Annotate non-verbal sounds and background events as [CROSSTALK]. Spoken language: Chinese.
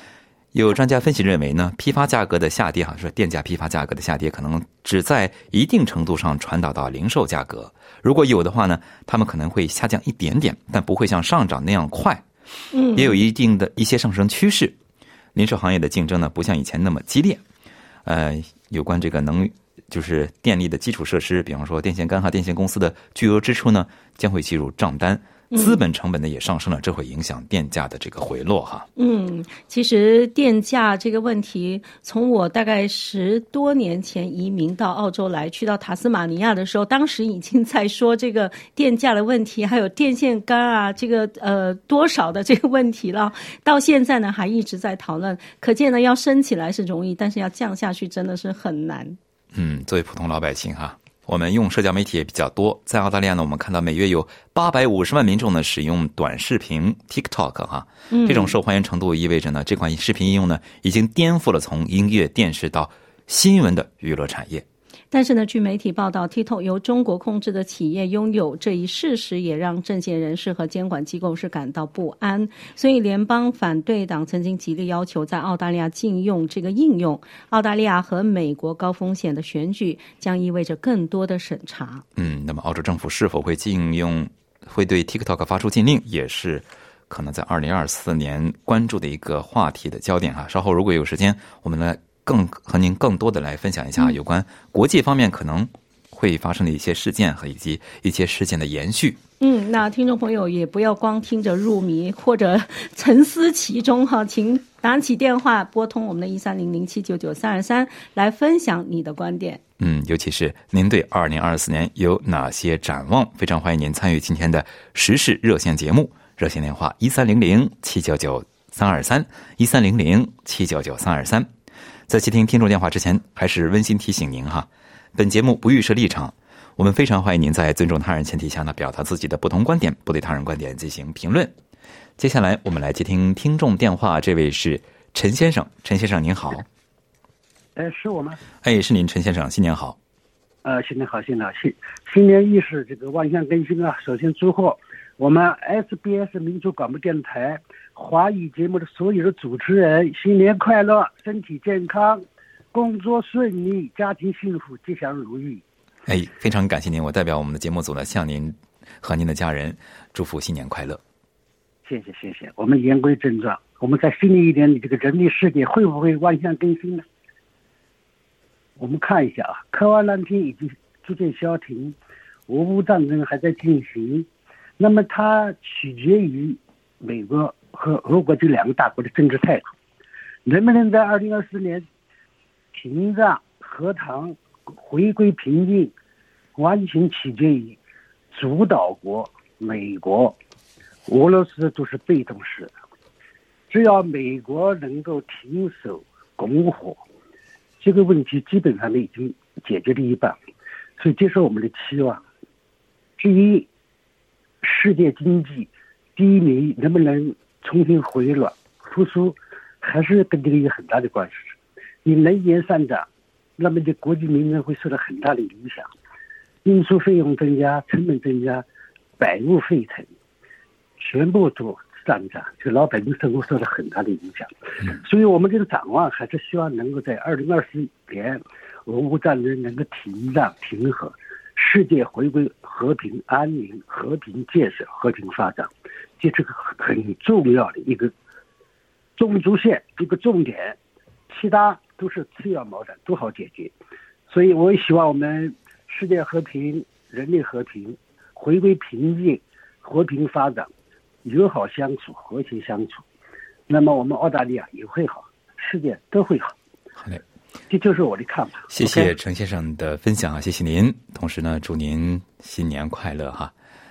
有专家分析认为呢，批发价格的下跌，哈，说电价批发价格的下跌可能只在一定程度上传导到零售价格。如果有的话呢，他们可能会下降一点点，但不会像上涨那样快。嗯，也有一定的一些上升趋势。零售行业的竞争呢，不像以前那么激烈。呃，有关这个能就是电力的基础设施，比方说电线杆和电线公司的巨额支出呢，将会计入账单。资本成本呢也上升了，这会影响电价的这个回落哈。嗯，其实电价这个问题，从我大概十多年前移民到澳洲来，去到塔斯马尼亚的时候，当时已经在说这个电价的问题，还有电线杆啊，这个呃多少的这个问题了。到现在呢，还一直在讨论。可见呢，要升起来是容易，但是要降下去真的是很难。嗯，作为普通老百姓哈。我们用社交媒体也比较多，在澳大利亚呢，我们看到每月有八百五十万民众呢使用短视频 TikTok 哈，这种受欢迎程度意味着呢，这款视频应用呢已经颠覆了从音乐、电视到新闻的娱乐产业。但是呢，据媒体报道，TikTok 由中国控制的企业拥有这一事实，也让政界人士和监管机构是感到不安。所以，联邦反对党曾经极力要求在澳大利亚禁用这个应用。澳大利亚和美国高风险的选举将意味着更多的审查。嗯，那么澳洲政府是否会禁用，会对 TikTok 发出禁令，也是可能在二零二四年关注的一个话题的焦点哈。稍后如果有时间，我们来。更和您更多的来分享一下有关国际方面可能会发生的一些事件和以及一些事件的延续。嗯，那听众朋友也不要光听着入迷或者 [LAUGHS] 沉思其中哈，请拿起电话拨通我们的一三零零七九九三二三来分享你的观点。嗯，尤其是您对二零二四年有哪些展望？非常欢迎您参与今天的时事热线节目，热线电话一三零零七九九三二三一三零零七九九三二三。在接听听众电话之前，还是温馨提醒您哈，本节目不预设立场，我们非常欢迎您在尊重他人前提下呢，表达自己的不同观点，不对他人观点进行评论。接下来我们来接听听众电话，这位是陈先生，陈先生您好。哎，是我吗？哎，是您，陈先生，新年好。呃，新年好，新年好，新新年伊始，这个万象更新啊！首先祝贺我们 SBS 民族广播电台。华语节目的所有的主持人，新年快乐，身体健康，工作顺利，家庭幸福，吉祥如意。哎，非常感谢您，我代表我们的节目组呢，向您和您的家人祝福新年快乐。谢谢谢谢。我们言归正传，我们在新的一年里，这个人类世界会不会万象更新呢？我们看一下啊，科幻难题已经逐渐消停，俄乌战争还在进行，那么它取决于美国。和俄国这两个大国的政治态度，能不能在二零二四年停战、和谈、回归平静，完全取决于主导国美国、俄罗斯都是被动式。只要美国能够停手拱火，这个问题基本上呢已经解决了一半。所以这是我们的期望。至于世界经济低迷能不能？重新回暖复苏，还是跟这个有很大的关系。你能源上涨，那么就国际民生会受到很大的影响，运输费用增加，成本增加，百物沸腾，全部都上涨，就老百姓生活受到很大的影响。所以我们这个展望还是希望能够在二零二四年，俄乌战争能够停战停和，世界回归和平安宁、和平建设、和平发展。这是个很重要的一个中轴线，一个重点，其他都是次要矛盾，都好解决。所以，我也希望我们世界和平、人类和平，回归平静、和平发展、友好相处、和谐相处。那么，我们澳大利亚也会好，世界都会好。好嘞，这就是我的看法。谢谢陈先生的分享啊，谢谢您。同时呢，祝您新年快乐哈。